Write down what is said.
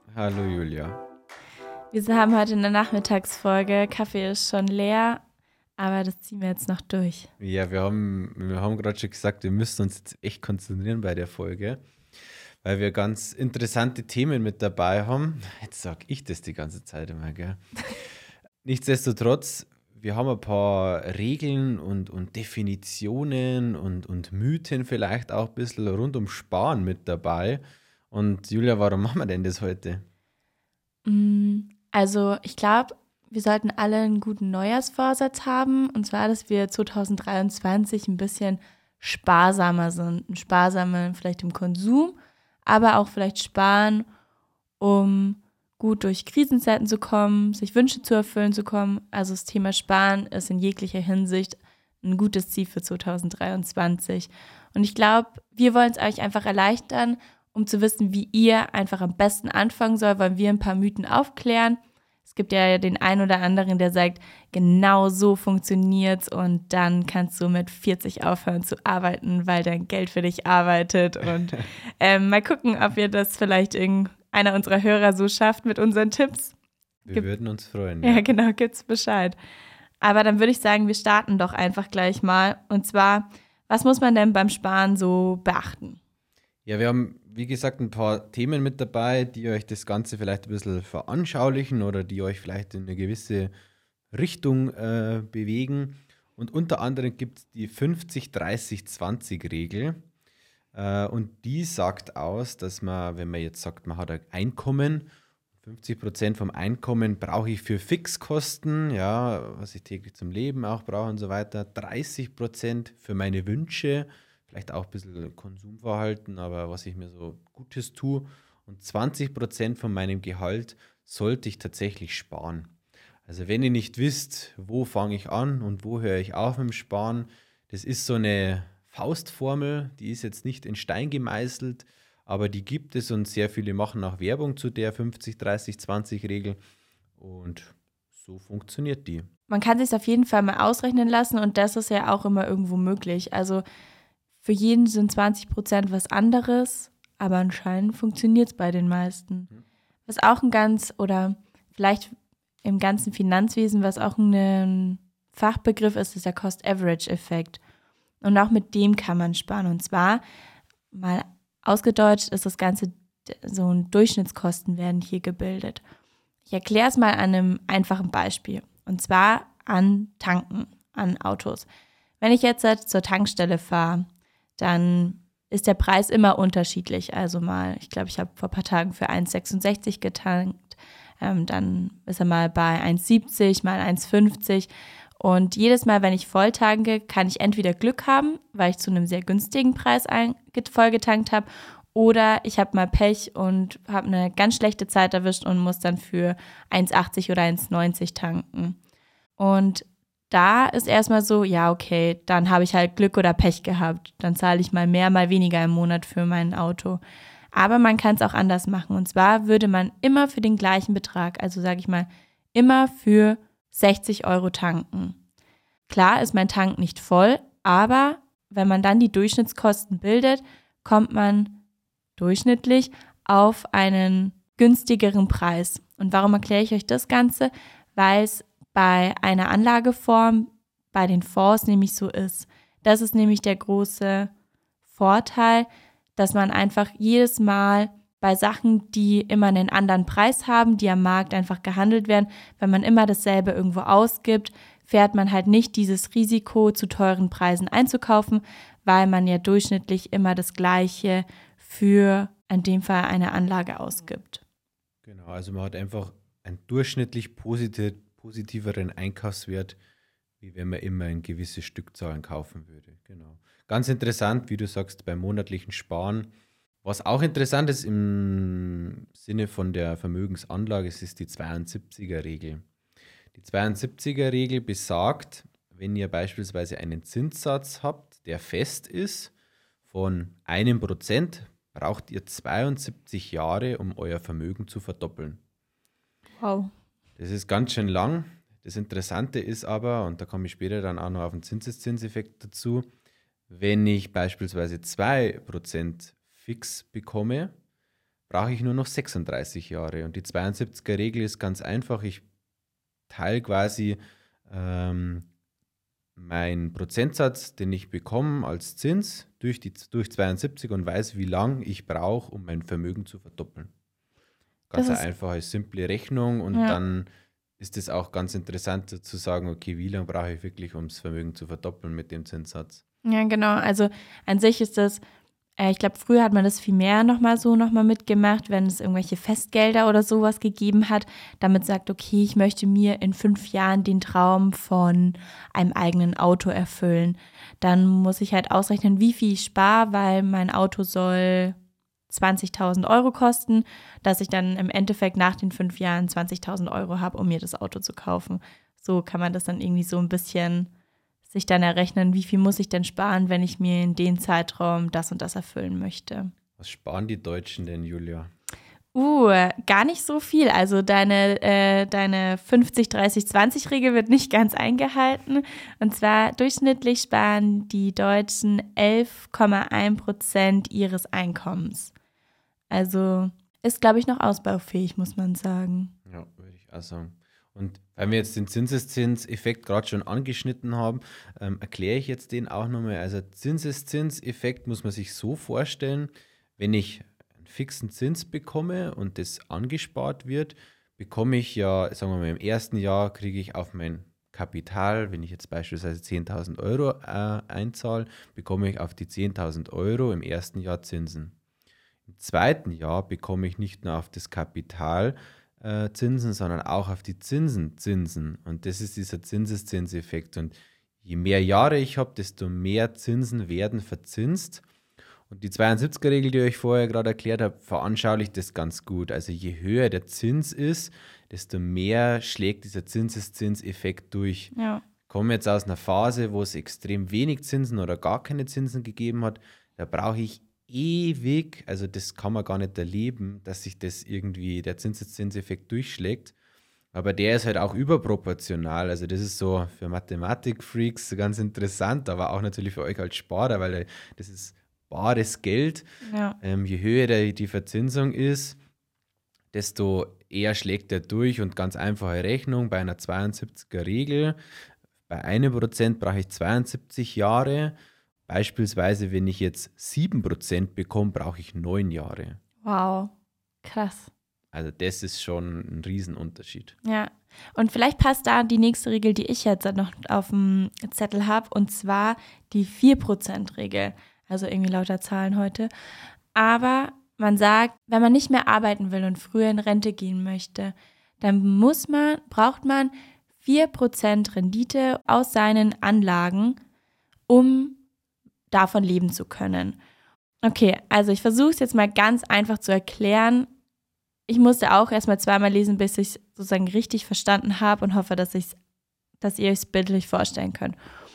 Hallo Julia. Wir haben heute eine Nachmittagsfolge. Kaffee ist schon leer, aber das ziehen wir jetzt noch durch. Ja, wir haben, wir haben gerade schon gesagt, wir müssen uns jetzt echt konzentrieren bei der Folge, weil wir ganz interessante Themen mit dabei haben. Jetzt sage ich das die ganze Zeit immer, gell? Nichtsdestotrotz, wir haben ein paar Regeln und, und Definitionen und, und Mythen vielleicht auch ein bisschen rund um Sparen mit dabei. Und Julia, warum machen wir denn das heute? Mm, also ich glaube, wir sollten alle einen guten Neujahrsvorsatz haben. Und zwar, dass wir 2023 ein bisschen sparsamer sind. Sparsamer vielleicht im Konsum, aber auch vielleicht sparen, um gut durch Krisenzeiten zu kommen, sich Wünsche zu erfüllen zu kommen. Also das Thema Sparen ist in jeglicher Hinsicht ein gutes Ziel für 2023. Und ich glaube, wir wollen es euch einfach erleichtern um zu wissen, wie ihr einfach am besten anfangen soll, wollen wir ein paar Mythen aufklären. Es gibt ja den einen oder anderen, der sagt, genau so funktioniert's und dann kannst du mit 40 aufhören zu arbeiten, weil dein Geld für dich arbeitet. Und ähm, mal gucken, ob wir das vielleicht irgendeiner unserer Hörer so schafft mit unseren Tipps. Wir Gib würden uns freuen. Ja, ja genau, gibt's Bescheid. Aber dann würde ich sagen, wir starten doch einfach gleich mal. Und zwar, was muss man denn beim Sparen so beachten? Ja, wir haben wie gesagt, ein paar Themen mit dabei, die euch das Ganze vielleicht ein bisschen veranschaulichen oder die euch vielleicht in eine gewisse Richtung äh, bewegen. Und unter anderem gibt es die 50-30-20-Regel. Äh, und die sagt aus, dass man, wenn man jetzt sagt, man hat ein Einkommen, 50 Prozent vom Einkommen brauche ich für Fixkosten, ja, was ich täglich zum Leben auch brauche und so weiter. 30 Prozent für meine Wünsche vielleicht auch ein bisschen Konsumverhalten, aber was ich mir so Gutes tue. Und 20 Prozent von meinem Gehalt sollte ich tatsächlich sparen. Also wenn ihr nicht wisst, wo fange ich an und wo höre ich auf mit dem Sparen, das ist so eine Faustformel, die ist jetzt nicht in Stein gemeißelt, aber die gibt es und sehr viele machen auch Werbung zu der 50, 30, 20 Regel und so funktioniert die. Man kann sich auf jeden Fall mal ausrechnen lassen und das ist ja auch immer irgendwo möglich. Also für jeden sind 20 Prozent was anderes, aber anscheinend funktioniert es bei den meisten. Mhm. Was auch ein ganz, oder vielleicht im ganzen Finanzwesen, was auch ein Fachbegriff ist, ist der Cost-Average-Effekt. Und auch mit dem kann man sparen. Und zwar, mal ausgedeutscht, ist das Ganze, so ein Durchschnittskosten werden hier gebildet. Ich erkläre es mal an einem einfachen Beispiel. Und zwar an Tanken, an Autos. Wenn ich jetzt zur Tankstelle fahre dann ist der Preis immer unterschiedlich. Also mal, ich glaube, ich habe vor ein paar Tagen für 1,66 getankt, ähm, dann ist er mal bei 1,70, mal 1,50. Und jedes Mal, wenn ich voll tanke, kann ich entweder Glück haben, weil ich zu einem sehr günstigen Preis voll getankt habe, oder ich habe mal Pech und habe eine ganz schlechte Zeit erwischt und muss dann für 1,80 oder 1,90 tanken. Und da ist erstmal so, ja, okay, dann habe ich halt Glück oder Pech gehabt. Dann zahle ich mal mehr, mal weniger im Monat für mein Auto. Aber man kann es auch anders machen. Und zwar würde man immer für den gleichen Betrag, also sage ich mal, immer für 60 Euro tanken. Klar ist mein Tank nicht voll, aber wenn man dann die Durchschnittskosten bildet, kommt man durchschnittlich auf einen günstigeren Preis. Und warum erkläre ich euch das Ganze? Weil es bei einer Anlageform bei den Fonds nämlich so ist. Das ist nämlich der große Vorteil, dass man einfach jedes Mal bei Sachen, die immer einen anderen Preis haben, die am Markt einfach gehandelt werden, wenn man immer dasselbe irgendwo ausgibt, fährt man halt nicht dieses Risiko, zu teuren Preisen einzukaufen, weil man ja durchschnittlich immer das Gleiche für in dem Fall eine Anlage ausgibt. Genau, also man hat einfach ein durchschnittlich positiv, positiveren Einkaufswert, wie wenn man immer ein gewisse Stückzahlen kaufen würde. Genau. Ganz interessant, wie du sagst, beim monatlichen Sparen. Was auch interessant ist im Sinne von der Vermögensanlage, es ist die 72er-Regel. Die 72er-Regel besagt, wenn ihr beispielsweise einen Zinssatz habt, der fest ist, von einem Prozent, braucht ihr 72 Jahre, um euer Vermögen zu verdoppeln. Wow. Das ist ganz schön lang. Das Interessante ist aber, und da komme ich später dann auch noch auf den Zinseszinseffekt dazu, wenn ich beispielsweise 2% fix bekomme, brauche ich nur noch 36 Jahre. Und die 72er-Regel ist ganz einfach. Ich teile quasi ähm, meinen Prozentsatz, den ich bekomme als Zins durch, die, durch 72 und weiß, wie lange ich brauche, um mein Vermögen zu verdoppeln. Ganz eine einfache, simple Rechnung und ja. dann ist es auch ganz interessant zu sagen, okay, wie lange brauche ich wirklich, um das Vermögen zu verdoppeln mit dem Zinssatz? Ja, genau. Also an sich ist das äh, ich glaube, früher hat man das viel mehr nochmal so nochmal mitgemacht, wenn es irgendwelche Festgelder oder sowas gegeben hat, damit sagt, okay, ich möchte mir in fünf Jahren den Traum von einem eigenen Auto erfüllen. Dann muss ich halt ausrechnen, wie viel ich spare, weil mein Auto soll 20.000 Euro kosten, dass ich dann im Endeffekt nach den fünf Jahren 20.000 Euro habe, um mir das Auto zu kaufen. So kann man das dann irgendwie so ein bisschen sich dann errechnen, wie viel muss ich denn sparen, wenn ich mir in den Zeitraum das und das erfüllen möchte. Was sparen die Deutschen denn, Julia? Uh, gar nicht so viel. Also deine, äh, deine 50-30-20-Regel wird nicht ganz eingehalten. Und zwar durchschnittlich sparen die Deutschen 11,1 Prozent ihres Einkommens. Also ist, glaube ich, noch ausbaufähig, muss man sagen. Ja, würde ich auch sagen. Und weil wir jetzt den Zinseszinseffekt gerade schon angeschnitten haben, ähm, erkläre ich jetzt den auch nochmal. Also Zinseszinseffekt muss man sich so vorstellen, wenn ich einen fixen Zins bekomme und das angespart wird, bekomme ich ja, sagen wir mal, im ersten Jahr kriege ich auf mein Kapital, wenn ich jetzt beispielsweise 10.000 Euro äh, einzahle, bekomme ich auf die 10.000 Euro im ersten Jahr Zinsen. Im zweiten Jahr bekomme ich nicht nur auf das Kapital äh, Zinsen, sondern auch auf die Zinsen Zinsen. Und das ist dieser Zinseszinseffekt. Und je mehr Jahre ich habe, desto mehr Zinsen werden verzinst. Und die 72er-Regel, die ich euch vorher gerade erklärt habe, veranschaulicht das ganz gut. Also je höher der Zins ist, desto mehr schlägt dieser Zinseszinseffekt durch. Ja. Ich komme jetzt aus einer Phase, wo es extrem wenig Zinsen oder gar keine Zinsen gegeben hat. Da brauche ich ewig, also das kann man gar nicht erleben, dass sich das irgendwie, der Zinseszinseffekt durchschlägt. Aber der ist halt auch überproportional. Also das ist so für Mathematikfreaks ganz interessant, aber auch natürlich für euch als Sparer, weil das ist bares Geld. Ja. Ähm, je höher die Verzinsung ist, desto eher schlägt er durch und ganz einfache Rechnung bei einer 72er Regel. Bei einem Prozent brauche ich 72 Jahre Beispielsweise, wenn ich jetzt 7% bekomme, brauche ich neun Jahre. Wow, krass. Also das ist schon ein Riesenunterschied. Ja, und vielleicht passt da die nächste Regel, die ich jetzt noch auf dem Zettel habe, und zwar die 4%-Regel. Also irgendwie lauter Zahlen heute. Aber man sagt, wenn man nicht mehr arbeiten will und früher in Rente gehen möchte, dann muss man, braucht man 4% Rendite aus seinen Anlagen, um davon leben zu können. Okay, also ich versuche es jetzt mal ganz einfach zu erklären. Ich musste auch erstmal zweimal lesen, bis ich es sozusagen richtig verstanden habe und hoffe, dass, ich's, dass ihr es bildlich vorstellen könnt.